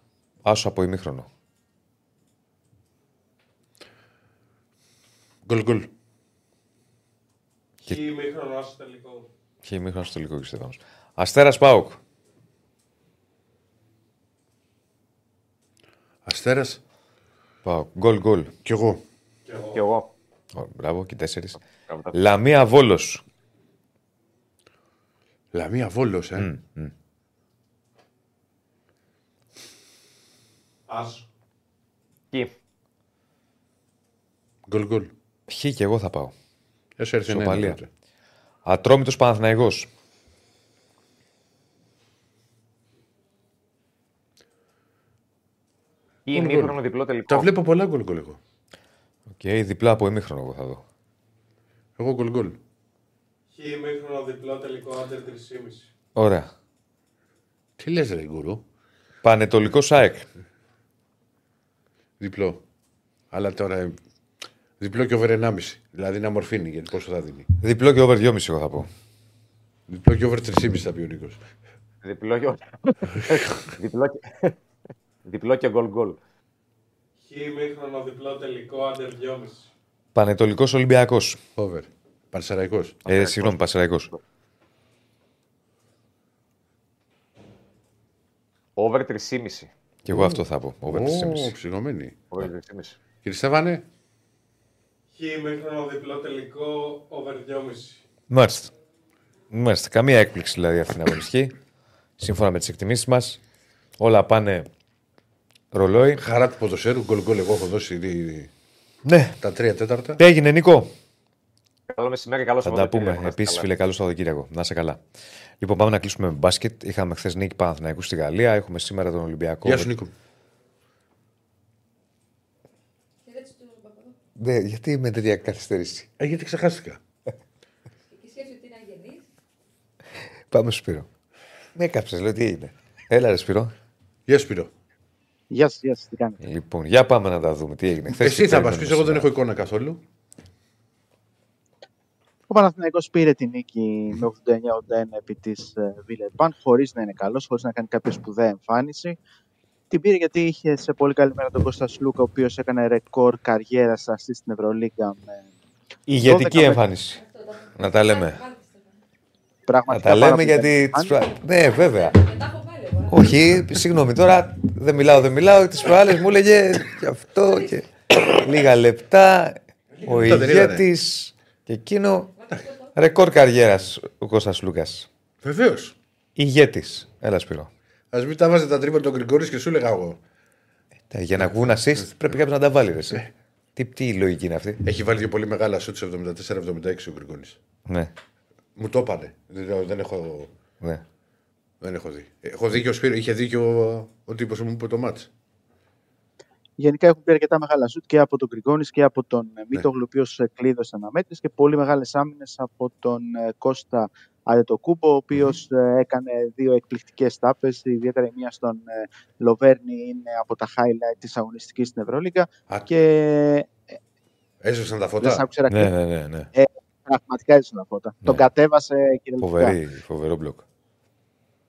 Άσο από ημίχρονο. Γκολ γκολ. Χ ημίχρονο, άσο τελικό. Και ημίχρονο στο λίγο κ. Στέφανο. Αστέρας Πάουκ. Αστέρας Πάουκ. Γκολ γκολ. κι εγώ. Κι εγώ. Και εγώ. Ω, Μπράβο και τέσσερις. Μπράβο, τα- Λαμία Βόλος. Λαμία Βόλος, ε. Άσο. Χ. Γκολ γκολ. Χ και εγώ θα πάω. Έσαι έρθει ένα Ισοπαλία. τότε. Ατρόμητος Παναθηναϊκός. Χ ημίχρονο διπλό τελικό. Τα βλέπω πολλά γκολ γκολ εγώ. Οκ, διπλά από ημίχρονο εγώ θα δω. Εγώ γκολ γκολ. Χ ημίχρονο, διπλό τελικό, άντερ 3,5. Ωραία. Τι λες ρε γκουρού; Πανετολικό ΣΑΕΚ. Διπλό. Αλλά τώρα ε, διπλό και over 1,5. Δηλαδή να μορφύνει γιατί πόσο θα δίνει. Διπλό και over 2,5 εγώ θα πω. Διπλό και over 3,5 θα πει ο Νίκος. Διπλό και... διπλό και... διπλό και γκολ γκολ. Χ ημίχρονο, διπλό τελικό, άντερ 2,5. Πανετολικός Ολυμπιακός. Over. Πανσεραϊκός. Ε, συγγνώμη, Πασεραϊκό. Over 3,5. Και εγώ αυτό θα πω. Over 3,5. Ω, ψυγωμένη. Over 3,5. Κύριε Στέφανε, Χ ημίχρονο, διπλό τελικό, over 2,5. Μάλιστα. Μάλιστα. Καμία έκπληξη δηλαδή αυτή την αγωνιστική. Σύμφωνα με τις εκτιμήσεις μας. Όλα πάνε ρολόι. χαρά του ποδοσφαίρου, γκολ γκολ εγώ έχω δώσει δι- Ναι. τα τρία τέταρτα. Τι έγινε, Νικό. Καλό μεσημέρι, καλό Θα τα Σαββατοκύριακο. πούμε. Να είστε Επίσης, καλά. φίλε, καλό Σαββατοκύριακο. Να είσαι καλά. Λοιπόν, πάμε να κλείσουμε με μπάσκετ. Είχαμε χθες νίκη Παναθηναϊκού στη Γαλλία. Έχουμε σήμερα τον Ολυμπιακό. Γεια σου Νίκο. Ναι, γιατί με τέτοια καθυστέρηση. Ε, γιατί ξεχάστηκα. Και σκέφτεται ότι είναι αγενής. Πάμε στο Σπύρο. Με έκαψε, λέω τι έγινε. Έλα, ρε Σπύρο. Γεια σου Σπύρο. Γεια σα, γεια σα, τι κάνετε. Λοιπόν, για πάμε να τα δούμε τι έγινε. Χθες Εσύ τι θα μα περιμένουμε πει, εγώ δεν σήμερα. έχω εικόνα καθόλου. Ο Παναθηναϊκός πήρε τη νίκη με 89-81 επί της Βίλερμπαν, χωρίς να είναι καλός, χωρίς να κάνει κάποια σπουδαία εμφάνιση. Την πήρε γιατί είχε σε πολύ καλή μέρα τον Κώστας Σλούκα, ο οποίος έκανε ρεκόρ καριέρας αυτή στην Ευρωλίγκα με Ηγετική 12 εμφάνιση. Να τα λέμε. Βάλτε, Στέφανε. Να πραγματικά. τα πάρα λέμε πολύ γιατί. καλή τις προ- Ναι, βέβαια. Μετά έχω βάλει εγώ. Όχι, συγγνώμη τώρα. Δεν μιλάω, δεν μιλάω. Τις προάλλες μου έλεγε και αυτό και λίγα λεπτά. Ο λεπτά δεν είδανε. ηγέτης και εκείνο. Ρεκόρ καριέρας ο Κώστας Λούκας. Βεβαίως. Ηγέτης. Έλα, Σπύρο. Α μην τα βάζει τα τρύπα τον Γκρικόρη και σου έλεγα εγώ. Ε, Για να βγουν assist πρέπει κάποιος να τα βάλει. ρε, εσύ. Τι, τι λογική είναι αυτή; Έχει βάλει δύο πολύ μεγάλα σουτ σε 74-76 ο Γκρικόρη. Ναι, Μου το είπανε. Δεν, δεν, έχω, ναι. δεν έχω δει. Έχω δει και ο Σπύρο, είχε δίκιο ο, ο τύπος που μου είπε το μάτς. Γενικά έχουν πει αρκετά μεγάλα σουτ και από τον Γκριγκόνη και από τον ε, Μίτογλου, ο οποίος κλείδωσε αναμέτρηση και πολύ μεγάλες άμυνες από τον ε, Κώστα Αντετοκούμπο, ο οποίος έκανε δύο εκπληκτικές τάπες. Ιδιαίτερα η μία στον ε, Λοβέρνη είναι από τα highlight της αγωνιστικής στην Ευρωλίγα. Α, Και Έσβησαν τα δεν φώτα. σ' άκουσα Ναι, ναι, ναι, ναι. πραγματικά έτσι να φώτα. Τον κατέβασε κυριολεκτικά. Φοβερή, φοβερό μπλοκ.